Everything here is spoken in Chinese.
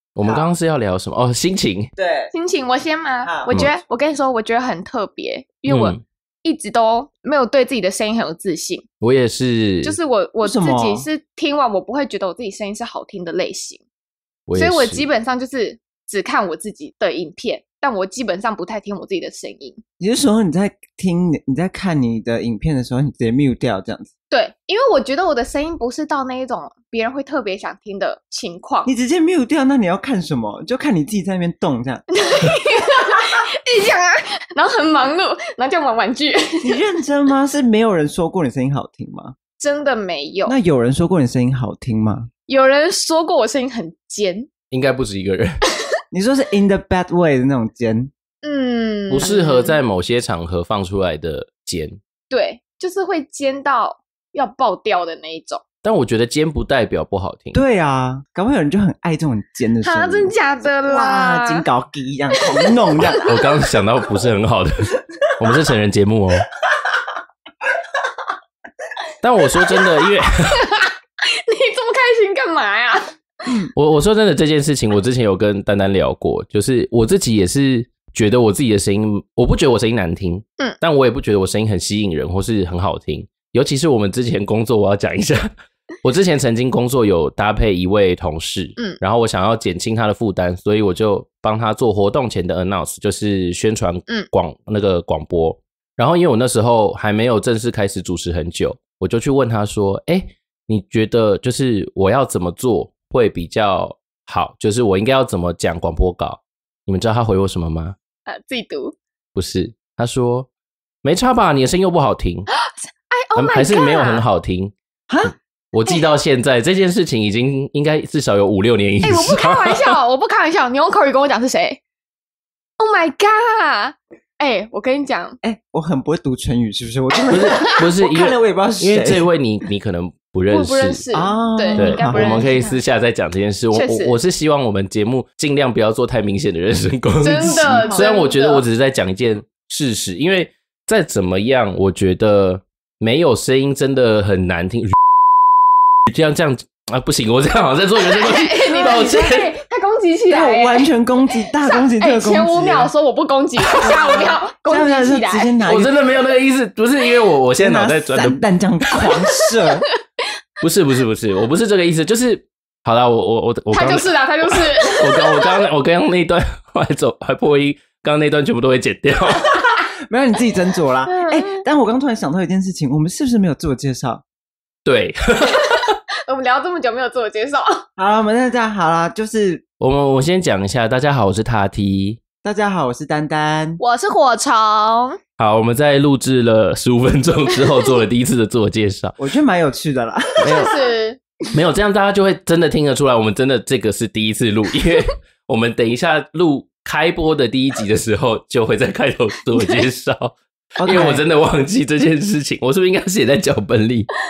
我们刚刚是要聊什么？哦，心情。对，心情我先吗？好我觉得我跟你说，我觉得很特别，因为我嗯一直都没有对自己的声音很有自信。我也是，就是我我为自什么己是听完我不会觉得我自己声音是好听的类型，我也所以我是基本上就是只看我自己的影片，但我基本上不太听我自己的声音。你是说你在听你在看你的影片的时候，你直接 mute 掉这样子？对，因为我觉得我的声音不是到那一种别人会特别想听的情况，你直接 mute 掉，那你要看什么？就看你自己在那边动这样。 一直讲啊，然后很忙碌，然后就玩玩具， 你认真吗？是没有人说过你声音好听吗？真的没有。那有人说过你声音好听吗？有人说过我声音很尖，应该不止一个人，你说是 in the bad way 的那种尖，嗯，不适合在某些场合放出来的尖。对，就是会尖到要爆掉的那一种。但我觉得尖不代表不好听。对啊，搞不好有人就很爱这种尖的声哈，音，真假的啦？哇，金搞低一样狂弄 这样。我刚刚想到不是很好的， 我们是成人节目哦。 但我说真的，因为 你这么开心干嘛呀？ 我我说真的这件事情，我之前有跟丹丹聊过，就是我自己也是觉得我自己的声音，我不觉得我声音难听，嗯，但我也不觉得我声音很吸引人或是很好听。尤其是我们之前工作，我要讲一下，我之前曾经工作有搭配一位同事，嗯然后我想要减轻他的负担，所以我就帮他做活动前的 announce，就是宣传嗯广、那个广播。然后因为我那时候还没有正式开始主持很久，我就去问他说：“哎，你觉得就是我要怎么做会比较好？就是我应该要怎么讲广播稿？”你们知道他回我什么吗？呃，自己读。不是，他说：“没差吧，你的声音又不好听，哎嗯，Oh my god，啊还是没有很。好听。哈，”我记到现在，这件事情已经应该至少有五六年以哎、上。我不开 玩笑，我不开玩笑，你用口语跟我讲是谁？Oh my god！哎、我跟你讲，哎、我很不会读成语，是不是？我真的不是不是，我因看了我为也不知道是因为谁这位你你可能不认我识，不认识，啊对，你对应，该我不认识。们可以私下再讲这件事。我确实我我是希望我们节目尽量不要做太明显的人身攻击。真的虽然我觉得真的我只是在讲一件事实，因为再怎么样，我觉得没有声音真的很难听。 这样这样啊，不行，我这样好像在做人身攻哎、哎 击。 你道们歉。哎他攻击起来、我哎完全攻 击，大攻击特哎、攻击、啊前五秒说我 不攻击，下五秒攻下面击是起直接来。拿一个，我真的没有那个意思，不是因为我我现在脑袋转的散弹这样狂 射，不是不是不是，我不是这个意思，就是好啦，我我我我他刚就是啊，他就是。 我刚我刚我刚刚那一段 还走还破音，刚刚那段全部都会剪掉。 没有你自己斟酌啦。嗯哎、但我刚突然想到一件事情，我们是不是没有自我介绍？对，我们聊这么久没有自我介绍，好了，我们那这样好啦，就是我们我先讲一下，大家好，我是塔 T。大家好，我是丹丹，。我是火虫，好，我们在录制了十五分钟之后，做了第一次的自我介绍我觉得蛮有趣的啦。没有就是没有，这样大家就会真的听得出来，我们真的这个是第一次录，因为我们等一下录开播的第一集的时候，就会在开头自我介绍。因 OK，为我真的忘记这件事情，我是不是应该写在脚本里？